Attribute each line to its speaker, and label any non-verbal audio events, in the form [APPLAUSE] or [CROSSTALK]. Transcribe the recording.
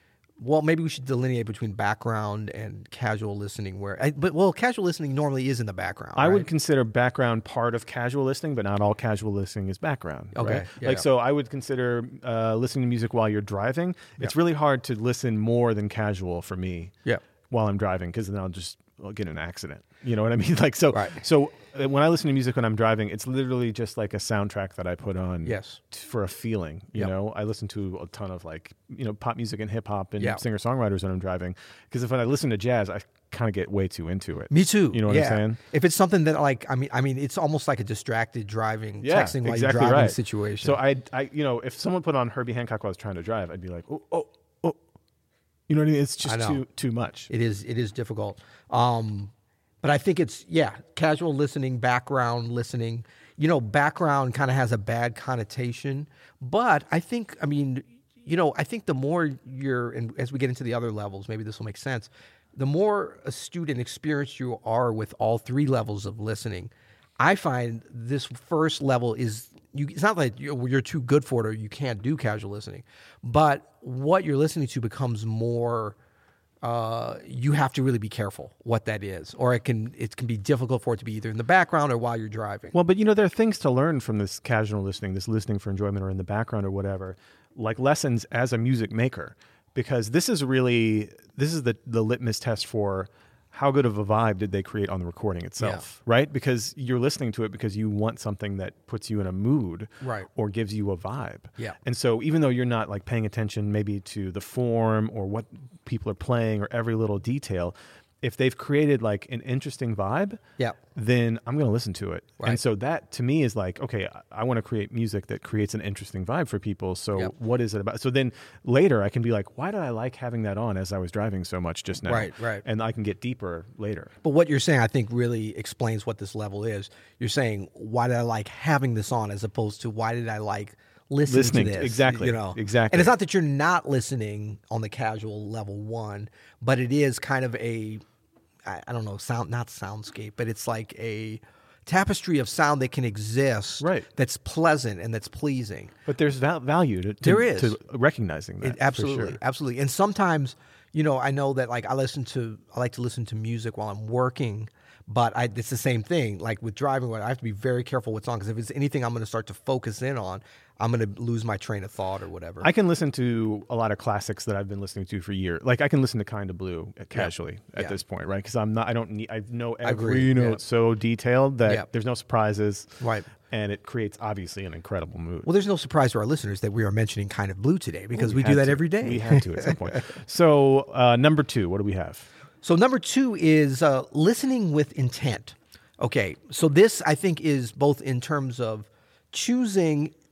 Speaker 1: well, maybe we should delineate between background and casual listening. Where, I, but well, casual listening normally is in the background.
Speaker 2: I would
Speaker 1: right?
Speaker 2: consider background part of casual listening, but not all casual listening is background.
Speaker 1: Okay,
Speaker 2: right?
Speaker 1: yeah,
Speaker 2: like
Speaker 1: yeah.
Speaker 2: so, I would consider uh, listening to music while you're driving. It's really hard to listen more than casual for me.
Speaker 1: Yeah.
Speaker 2: While I'm driving, because then I'll just I'll get in an accident. You know what I [LAUGHS] mean? Like so.
Speaker 1: Right.
Speaker 2: So uh, when I listen to music when I'm driving, it's literally just like a soundtrack that I put on.
Speaker 1: Yes.
Speaker 2: t- For a feeling, you
Speaker 1: Yep.
Speaker 2: know, I listen to a ton of like, you know, pop music and hip hop and
Speaker 1: Yeah.
Speaker 2: singer songwriters when I'm driving. Because if I listen to jazz, I kind of get way too into it.
Speaker 1: Me too.
Speaker 2: You know what I'm
Speaker 1: yeah.
Speaker 2: saying?
Speaker 1: If it's something that like I mean, I mean, it's almost like a distracted driving, texting while
Speaker 2: exactly
Speaker 1: you're driving
Speaker 2: right.
Speaker 1: situation.
Speaker 2: So I, I, you know, if someone put on Herbie Hancock while I was trying to drive, I'd be like, oh, oh, oh, you know what I mean? It's just
Speaker 1: know.
Speaker 2: too too much.
Speaker 1: It is it is difficult. Um, but I think it's yeah, casual listening, background listening. You know, background kind of has a bad connotation, but I think I mean, you know, I think the more you're and as we get into the other levels, maybe this will make sense. The more astute and experienced you are with all three levels of listening, I find this first level is you. It's not like you're, you're too good for it or you can't do casual listening, but what you're listening to becomes more uh, you have to really be careful what that is, or it can it can be difficult for it to be either in the background or while you're driving.
Speaker 2: Well, but you know, there are things to learn from this casual listening, this listening for enjoyment or in the background or whatever, like lessons as a music maker, because this is really this is the the litmus test for how good of a vibe did they create on the recording itself, right? Because you're listening to it because you want something that puts you in a mood,
Speaker 1: Right.
Speaker 2: or gives you a vibe.
Speaker 1: Yeah.
Speaker 2: And so even though you're not like paying attention maybe to the form or what people are playing or every little detail, if they've created like an interesting vibe,
Speaker 1: Yeah.
Speaker 2: then I'm going to listen to it.
Speaker 1: Right.
Speaker 2: And so that to me is like, okay, I, I want to create music that creates an interesting vibe for people. So
Speaker 1: Yep.
Speaker 2: what is it about? So then later I can be like, why did I like having that on as I was driving so much just now?
Speaker 1: Right, right.
Speaker 2: And I can get deeper later.
Speaker 1: But what you're saying, I think, really explains what this level is. You're saying, why did I like having this on as opposed to why did I like listening,
Speaker 2: Listening,
Speaker 1: to this?
Speaker 2: exactly,
Speaker 1: You know,
Speaker 2: exactly.
Speaker 1: And it's not that you're not listening on the casual level one, but it is kind of a, I, I don't know, sound not soundscape, but it's like a tapestry of sound that can exist,
Speaker 2: Right.
Speaker 1: That's pleasant and that's pleasing.
Speaker 2: But there's val- value to, to,
Speaker 1: There is.
Speaker 2: to recognizing that.
Speaker 1: It-
Speaker 2: for sure.
Speaker 1: absolutely, absolutely. And sometimes, you know, I know that like I listen to, I like to listen to music while I'm working, but I, it's the same thing. Like with driving, what I have to be very careful what's on because if it's anything I'm going to start to focus in on, I'm going to lose my train of thought or whatever.
Speaker 2: I can listen to a lot of classics that I've been listening to for years. Like I can listen to Kind of Blue uh, casually at
Speaker 1: Yeah.
Speaker 2: this point, right? Because I'm not, I don't need, I know
Speaker 1: agree.
Speaker 2: every note
Speaker 1: Yeah.
Speaker 2: so detailed that
Speaker 1: Yeah.
Speaker 2: there's no surprises,
Speaker 1: Right.
Speaker 2: And it creates obviously an incredible mood.
Speaker 1: well, there's no surprise to our listeners that we are mentioning kind of blue today because we, do
Speaker 2: had
Speaker 1: that
Speaker 2: to.
Speaker 1: every day.
Speaker 2: We had to at some
Speaker 1: [LAUGHS]
Speaker 2: point. So uh, number two, what do we have?
Speaker 1: So number two is uh, listening with intent. Okay, so this I think is both in terms of choosing